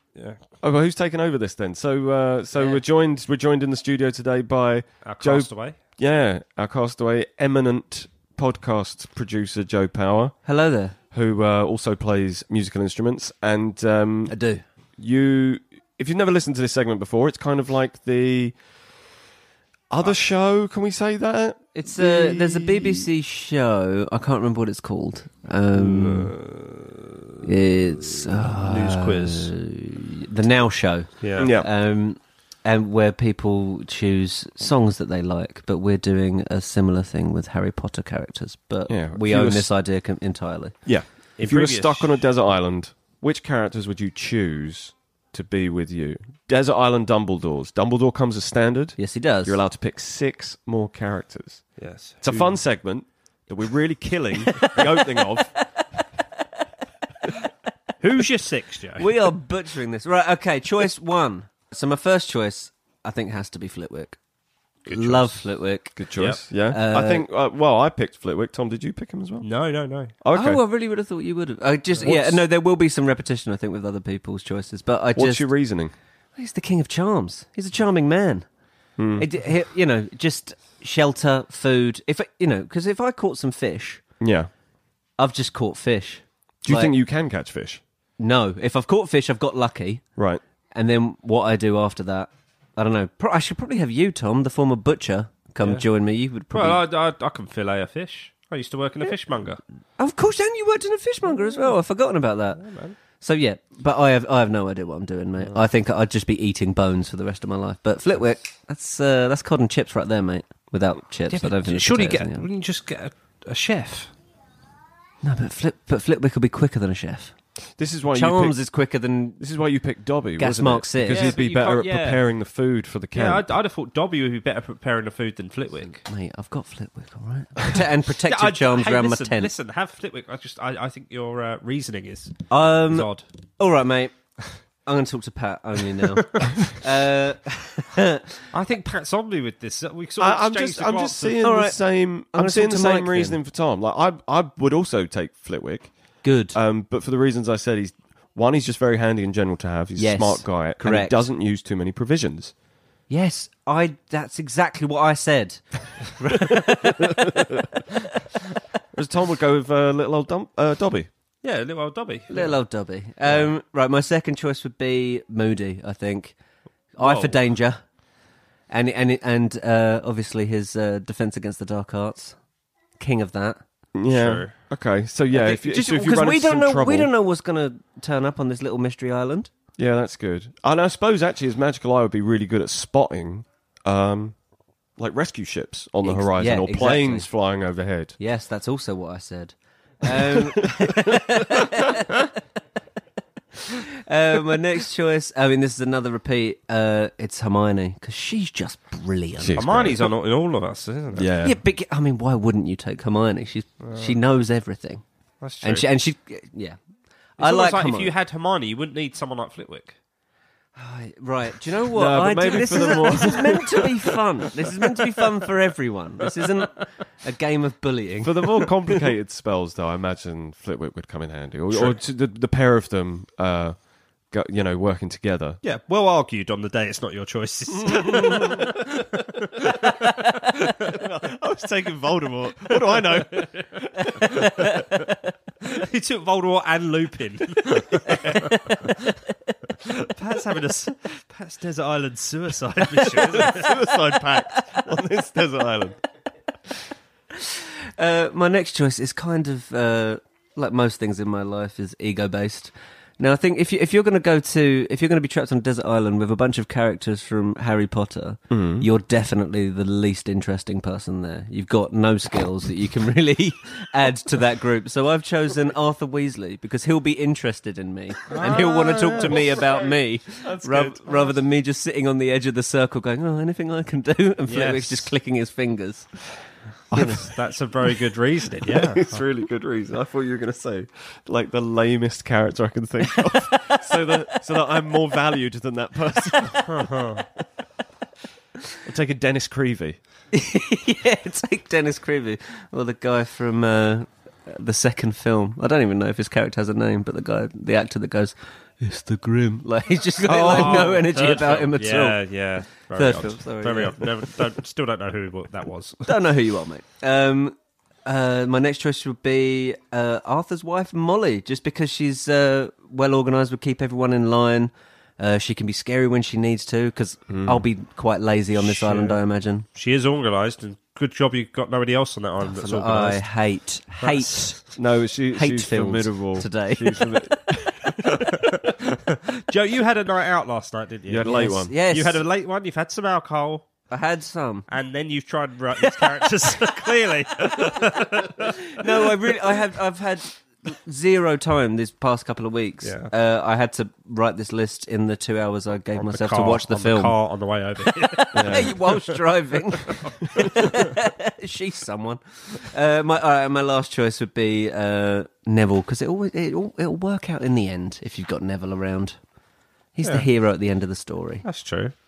yeah. oh, well, who's taken over this then? So, uh, so Yeah. we're joined. We're joined in the studio today by Our Joe- castaway. yeah, our castaway, eminent podcast producer Joe Power, Hello there. who uh, also plays musical instruments. And um, I do. you, if you've never listened to this segment before, it's kind of like the other show. Can we say that? It's a there's a BBC show. I can't remember what it's called. Um, it's uh, News quiz. The the Now Show. Yeah. Yeah. Um, and where people choose songs that they like, but we're doing a similar thing with Harry Potter characters. But Yeah, we if you own were s- this idea com- entirely. Yeah. In If you were previous- stuck on a desert island, which characters would you choose to be with you? Desert Island Dumbledores. Dumbledore comes as standard. Yes, he does. You're allowed to pick six more characters. Yes. It's a fun segment that we're really killing the opening of. Who's your six, Joe? we are butchering this. Right, okay, choice one. So my first choice, I think, has to be Flitwick. Love Flitwick. Good choice. Yeah. I think, uh, well, I picked Flitwick. Tom, did you pick him as well? no, no, no. Okay. Oh, I really would have thought you would have. I just, yeah, What's- no, there will be some repetition, I think, with other people's choices. But I What's just, your reasoning? he's the king of charms. He's a charming man. Hmm. It- he- you know, just shelter, food. If I, you know, because if I caught some fish, Yeah. I've just caught fish. Do you Like- think you can catch fish? No, if I've caught fish, I've got lucky. Right. And then what I do after that, I don't know. Pro- I should probably have you, Tom, the former butcher, come join me. You would probably. Well, I, I, I can fillet a fish. I used to work in a fishmonger. of course, and you worked in a fishmonger as well. I've forgotten about that. so yeah, but I have I have no idea what I'm doing, mate. I think I'd just be eating bones for the rest of my life. But Flitwick, that's uh, that's cod and chips right there, mate. Without chips, I don't think. surely Surely you get, wouldn't you just get a, a chef? no, but Flip, but Flitwick will be quicker than a chef. This Oh, is why you Charms picked, is quicker than this is why you picked Dobby. Gas wasn't Mark it? six. Because Yeah, he'd be but you better at can't- yeah. preparing the food for the Yeah, camp. I'd, I'd have thought Dobby would be better at preparing the food than Flitwick. mate. I've got Flitwick, all right, Prote- and protective Yeah, I'd- charms hey, around listen, my tent. Listen, have Flitwick. I just, I, I think your uh, reasoning is, Um, is odd. All right, mate. I'm going to talk to Pat only now. uh, I think Pat's on me with this. uh, We sort of I, I'm exchanged just, the Oh, I'm glance just of- seeing All the right. same. I'm I'm, gonna seeing the talk to same Mike reasoning for Tom. Like I, I would also take Flitwick, good. um, but for the reasons I said, he's one. He's just very handy in general to have. He's Yes, a smart guy. And he correct. doesn't use too many provisions. yes, I. That's exactly what I said. Whereas Tom would go with uh, little old Dum- uh, Dobby. yeah, little old Dobby. Little old Dobby. Um, Right, my second choice would be Moody. I think eye Whoa. for danger, and and and uh, obviously his uh, defense against the dark arts, king of that. Yeah. Sure. Okay. So yeah, Okay, if you, just- so if you Because run we into don't some know, trouble, we don't know what's going to turn up on this little mystery island. Yeah, that's good. And I suppose actually his magical eye would be really good at spotting, um, like rescue ships on the Ex- horizon yeah, or exactly. planes flying overhead. Yes, that's also what I said. Um, uh, my next choice. I mean, this is another repeat. Uh, it's Hermione because she's just brilliant. She's Hermione's on all- in all of us, isn't it? Yeah. yeah, but I mean, why wouldn't you take Hermione? She's she knows everything, that's true. and she and she yeah. It's I almost like, like if Hermione. you had Hermione, you wouldn't need someone like Flitwick. right. Do you know what? No, but I do- maybe this, for the isn't- more- this is meant to be fun. This is meant to be fun for everyone. This isn't a game of bullying. For the more complicated spells, though, I imagine Flitwick would come in handy, or, or to the, the pair of them, uh, go, you know, working together. Yeah, well argued on the day it's not your choices. I was taking Voldemort. What do I know? he took Voldemort and Lupin. Pat's having a s- Pat's Desert Island suicide mission. isn't it? suicide pact on this desert island. Uh, my next choice is kind of uh, like most things in my life is ego based. Now I think if you if you're going to go to if you're going to be trapped on a desert island with a bunch of characters from Harry Potter, you're definitely the least interesting person there. You've got no skills that you can really add to that group. So I've chosen Arthur Weasley because he'll be interested in me and he'll want to talk to me about me rather, rather than me just sitting on the edge of the circle going, "Oh, anything I can do," and Yes. Flitwick's just clicking his fingers. That's, that's a very good reasoning. Yeah, It's really good reason. I thought you were going to say like the lamest character I can think of, so that so that I'm more valued than that person. I'll take a Dennis Creevy. yeah, take Dennis Creevy or the guy from uh, the second film. I don't even know if his character has a name, but the guy, the actor that goes, "It's the Grim," like he's just got like no energy about him at all. Oh. yeah, Yeah, Very Oh, Third odd. film, sorry, Very yeah. odd. Never, don't, still don't know who that was. Don't know who you are, mate. Um, uh, my next choice would be uh, Arthur's wife, Molly, just because she's uh, well organised, would keep everyone in line. Uh, she can be scary when she needs to, because Hmm. I'll be quite lazy on this Sure. island, I imagine. She is organised, and good job you've got nobody else on that island that's I organised. hate, hate, No, she, hate she's films formidable today. She's formi- Joe, you had a night out last night, didn't you? You had a late one. Yes. You had a late one. You've had some alcohol, I had some. and then you've tried and write these characters clearly. No, I really, I have, I've had zero time these past couple of weeks. Yeah. Uh, I had to write this list in the two hours I gave On the myself car- to watch the on film car on the way over. whilst driving. She's someone. Uh, my uh, my last choice would be uh, Neville because it always it all, it'll work out in the end if you've got Neville around. He's the Yeah. hero at the end of the story. That's true.